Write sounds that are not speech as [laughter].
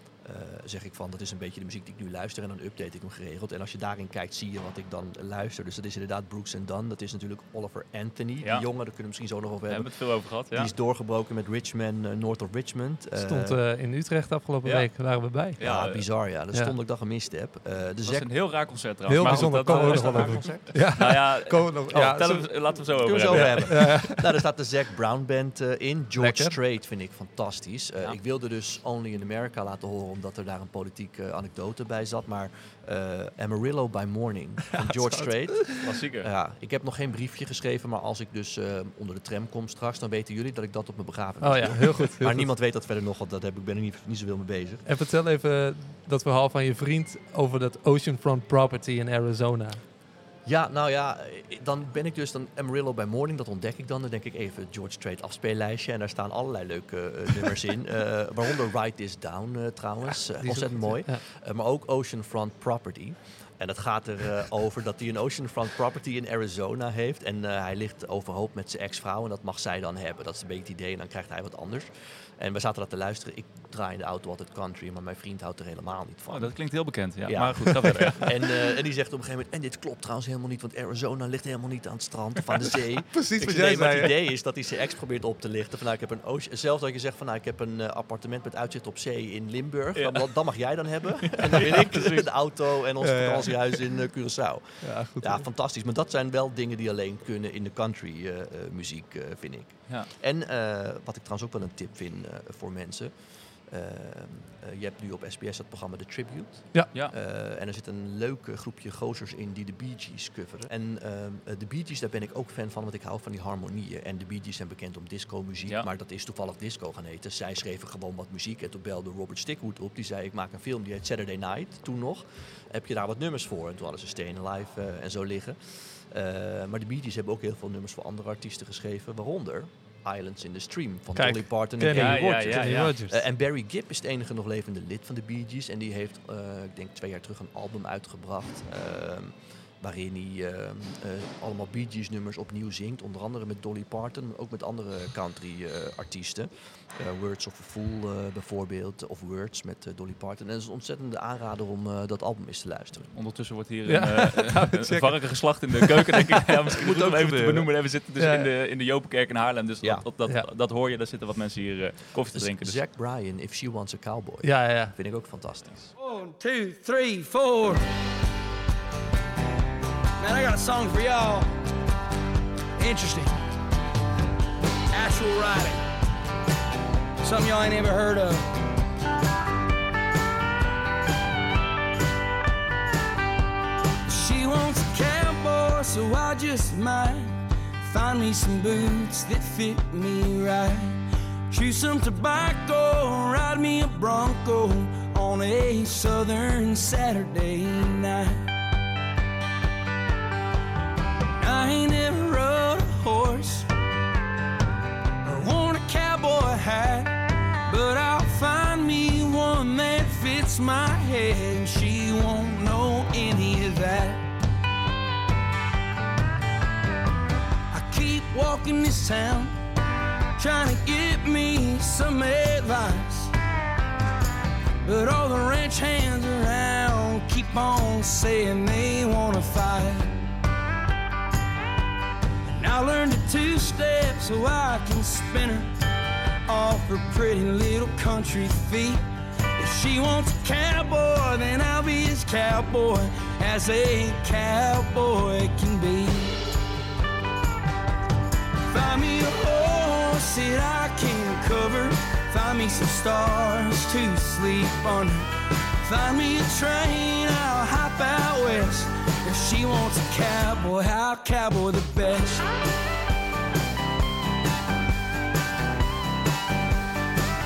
eh, zeg ik van, dat is een beetje de muziek die ik nu luister en dan update ik hem geregeld. En als je daarin kijkt, zie je wat ik dan luister. Dus dat is inderdaad Brooks and Dunn. Dat is natuurlijk Oliver Anthony, Ja. die jongen, daar kunnen we misschien zo nog over Daar hebben hebben. we het veel over gehad. Ja. Die is doorgebroken met Richmond, eh, North of Richmond. Eh, Stond eh, in Utrecht afgelopen ja. week, waren we bij. ja, Ja, bizar ja. Dat ja. stond ik dat gemist heb. Eh, de dat is Zack een heel raar concert trouwens. Heel bijzonder, dat, komen we nog wel Raar over. Ja, Nou ja, [laughs] komen we nog. oh, ja, laten we zo over we zo hebben. over hebben. nou, daar staat de Zac Brown Band in. George Lekker. Strait vind ik fantastisch. Eh, Ja. Ik wilde dus Only in America laten horen, omdat er daar een politieke anekdote bij zat. Maar eh, Amarillo by Morning [laughs] van George Strait. Klassieker. Ja, ik heb nog geen briefje geschreven, maar als ik dus eh, onder de tram kom straks, dan weten jullie dat ik dat op mijn begrafenis Oh ja, heel goed. Heel Maar goed. niemand weet dat verder nog, want dat heb ik ben er niet, niet zoveel mee bezig. En vertel even dat verhaal van je vriend over dat oceanfront property in Arizona. Ja, nou ja, eh, dan ben ik dus dan Amarillo by Morning, dat ontdek ik dan. Dan denk ik even George Strait afspeellijstje en daar staan allerlei leuke eh, nummers in. [laughs] Eh, waaronder Write This Down eh, trouwens, Eh, ontzettend mooi. Ja. Eh, maar ook Oceanfront Property. En dat gaat erover over dat hij een Oceanfront Property in Arizona heeft. En eh, hij ligt overhoop met zijn ex-vrouw en dat mag zij dan hebben. Dat is een beetje het idee en dan krijgt hij wat anders. En we zaten dat te luisteren. Ik draai in de auto altijd country, maar mijn vriend houdt er helemaal niet van. Oh, dat klinkt heel bekend. Ja. Ja. Maar goed, ga verder. [laughs] Ja. En, eh, en die zegt op een gegeven moment, en dit klopt trouwens helemaal niet, want Arizona ligt helemaal niet aan het strand of aan de [laughs] zee. Precies Ik wat jij nee, maar het idee is dat hij zijn ex probeert op te lichten. Van, nou, ik heb een ocean, zelfs dat je zegt van nou, ik heb een eh, appartement met uitzicht op zee in Limburg. Ja. Dan, dan mag jij dan hebben. [laughs] En dan wil ik de auto en ons vakantiehuis in eh, Curaçao. Ja, goed. Ja, fantastisch. Maar dat zijn wel dingen die alleen kunnen in de country muziek, vind ik. Ja. En eh, wat ik trouwens ook wel een tip vind eh, voor mensen. eh, je hebt nu op SBS het programma The Tribute. Ja. Eh, en er zit een leuk groepje gozers in die de Bee Gees coveren. En de Bee Gees, daar ben ik ook fan van, want ik hou van die harmonieën. En de Bee Gees zijn bekend om disco-muziek, Ja. maar dat is toevallig disco gaan heten. Zij schreven gewoon wat muziek en toen belde Robert Stickwood op. Die zei, ik maak een film die heet Saturday Night, toen nog. Heb je daar wat nummers voor? En toen hadden ze Staying Alive en zo liggen. Eh, maar de Bee Gees hebben ook heel veel nummers voor andere artiesten geschreven, waaronder Islands in the Stream van Kijk, Dolly Parton en. Kenny Rogers. Kenny. Eh, en Barry Gibb is het enige nog levende lid van de Bee Gees. En die heeft, eh, ik denk twee jaar terug, een album uitgebracht. Waarin hij ehm, eh, allemaal Bee Gees nummers opnieuw zingt. Onder andere met Dolly Parton, maar ook met andere country eh, artiesten. Eh, Words of a Fool eh, bijvoorbeeld, of Words met Dolly Parton. En het is een ontzettende aanrader om eh, dat album eens te luisteren. Ondertussen wordt hier Ja. een, eh, [laughs] varken geslacht in de keuken, denk ik. Ja, [laughs] misschien Moet ook even te benoemen. We zitten dus Ja. in, de, in de Jopenkerk in Haarlem, dus Ja. op, op dat, Ja. dat hoor je. Daar zitten wat mensen hier eh, koffie te Dus drinken. Dus. Zack Bryan, If She Wants a Cowboy. Ja, ja, ja. Vind ik ook fantastisch. One, two, three, four. Man, I got a song for y'all. Interesting. Actual writing. Something y'all ain't ever heard of. She wants a cowboy, so I just might find me some boots that fit me right. Chew some tobacco, ride me a bronco on a southern Saturday night. I ain't never rode a horse or worn a cowboy hat, but I'll find me one that fits my head, and she won't know any of that. I keep walking this town trying to get me some advice. But all the ranch hands around keep on saying they wanna fight. I learned a two step so I can spin her off her pretty little country feet. If she wants a cowboy, then I'll be his cowboy as a cowboy can be. Find me a horse that I can cover. Find me some stars to sleep under. Find me a train, I'll hop out west. If she wants a cowboy, I'll cowboy the best.